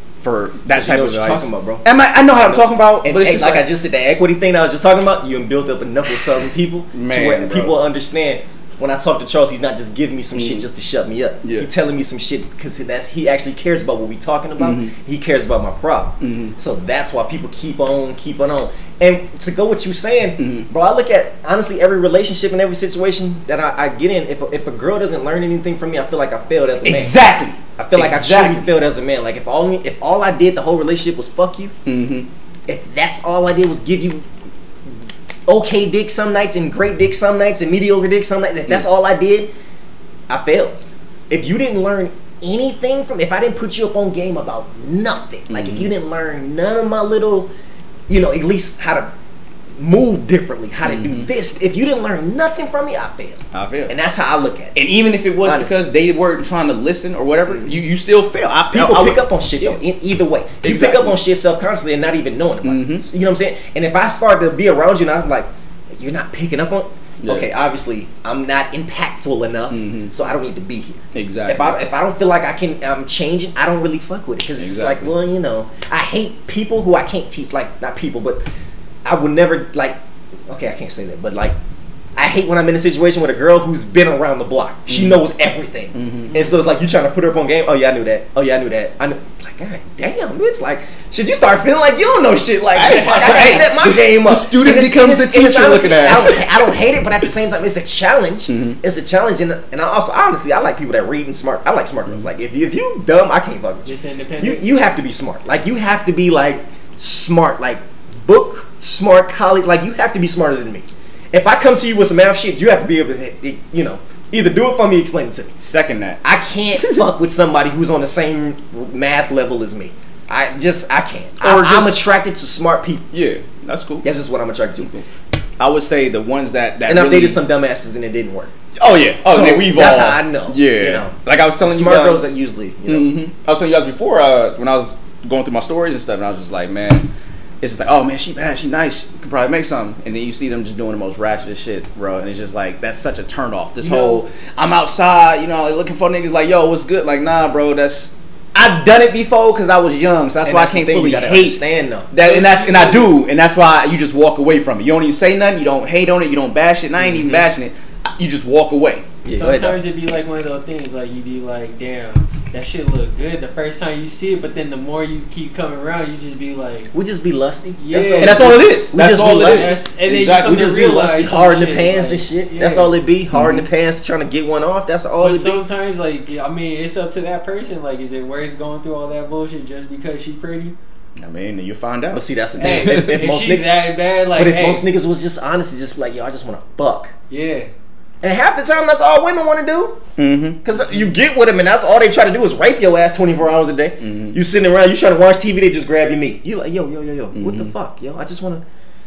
for that type of advice. talking about, bro. Am I, I know how I'm talking about, And but it's just like, like, I just said, the equity thing I was just talking about, you built up enough with certain people to Man, where bro. people understand. When I talk to Charles, he's not just giving me some shit just to shut me up. Mm. Yeah. He's telling me some shit because that's he actually cares about what we're talking about. Mm-hmm. He cares about my problem. So that's why people keep on, keep on on. And to go what you saying, Mm-hmm. bro, I look at honestly every relationship and every situation that I, I get in. If a, if a girl doesn't learn anything from me, I feel like I failed as a man. exactly. I feel like I truly failed as a man. Like if all if all I did the whole relationship was fuck you, Mm-hmm. if that's all I did was give you okay dick some nights and great dick some nights and mediocre dick some nights, if that's all I did, I failed. If you didn't learn anything from, if I didn't put you up on game about nothing, like if mm-hmm. you didn't learn none of my little, you know, at least how to move differently, how to do this, if you didn't learn nothing from me, I failed. I feel. And that's how I look at it. And even if it was Honestly. because they weren't trying to listen or whatever, you, you still fail. I, People I, I pick would- up on shit though. In either way, you Exactly. pick up on shit self consciously and not even knowing about it. Mhm. You know what I'm saying? And if I start to be around you and I'm like, you're not picking up on. Yeah. Okay, obviously I'm not impactful enough, Mhm. so I don't need to be here. Exactly. If I if I don't feel like I can um changing, I don't really fuck with it because it's like, well, you know, I hate people who I can't teach. Like not people, but I would never like. Okay, I can't say that, but like. I hate when I'm in a situation with a girl who's been around the block. She Mm-hmm. knows everything, and so it's like you trying to put her up on game. Oh yeah, I knew that. Oh yeah, I knew that. I knew. Like, god damn, it's like should you start feeling like you don't know shit? Like, Hey, fuck, I so, gotta hey, step my game up. the student it's- becomes and the it's- and it's teacher looking honestly- ass. I don't, I don't hate it, but at the same time, it's a challenge. Mm-hmm. It's a challenge, and, and I also honestly I like people that read and smart. I like smart girls. Like if you if you dumb, I can't fuck with you. Just independent. You you have to be smart. Like you have to be like smart, like book smart, college. Like you have to be smarter than me. If I come to you with some math shit, you have to be able to, you know, either do it for me, or explain it to me. Second that. I can't fuck with somebody who's on the same math level as me. I just I can't. Or I, I'm attracted to smart people. Yeah, that's cool. That's just what I'm attracted to. I would say the ones that that And I've really, dated some dumbasses and it didn't work. Oh yeah, oh So, man, we've all. that's how I know, Yeah, you know. like I was telling smart you guys. girls that usually, you know. Mhm. I was telling you guys before uh, when I was going through my stories and stuff, and I was just like, man, it's just like, oh man, she bad, she nice, could probably make something, and then you see them just doing the most ratchet shit, bro, and it's just like that's such a turn off. This You know- whole I'm outside, you know, like, looking for niggas like, yo, what's good? Like, nah, bro, that's I've done it before because I was young, so that's And why that's I can't thing, fully you gotta hate understand though. that, and that's and I do, and that's why you just walk away from it. You don't even say nothing, you don't hate on it, you don't bash it, and I ain't Mm-hmm. even bashing it. You just walk away. Yeah, Sometimes it'd be like one of those things, like you'd be like, damn, that shit look good the first time you see it, but then the more you keep coming around, you just be like, We just be lusty. Yeah. That's And that's all it is. We That's just all be it like- is. And then you Exactly. come We to just be realize lusty, hard in the pants like, and shit. yeah. That's all it be. Hard in the mm-hmm. pants, trying to get one off. That's all But it be. sometimes, like, I mean, it's up to that person. Like, is it worth going through all that bullshit just because she pretty? I mean, then you find out. But see, that's the Hey, thing. If, if most she niggas, that bad? Like, but if hey, most niggas was just honest, just like, yo, I just want to fuck. yeah. And half the time, that's all women want to do. Mm-hmm. Cause you get with them, and that's all they try to do is rape your ass twenty four hours a day. Mhm. You sitting around, you trying to watch TV, they just grab your meat. You like, yo, yo, yo, yo, what the Mhm. fuck, yo? I just want to.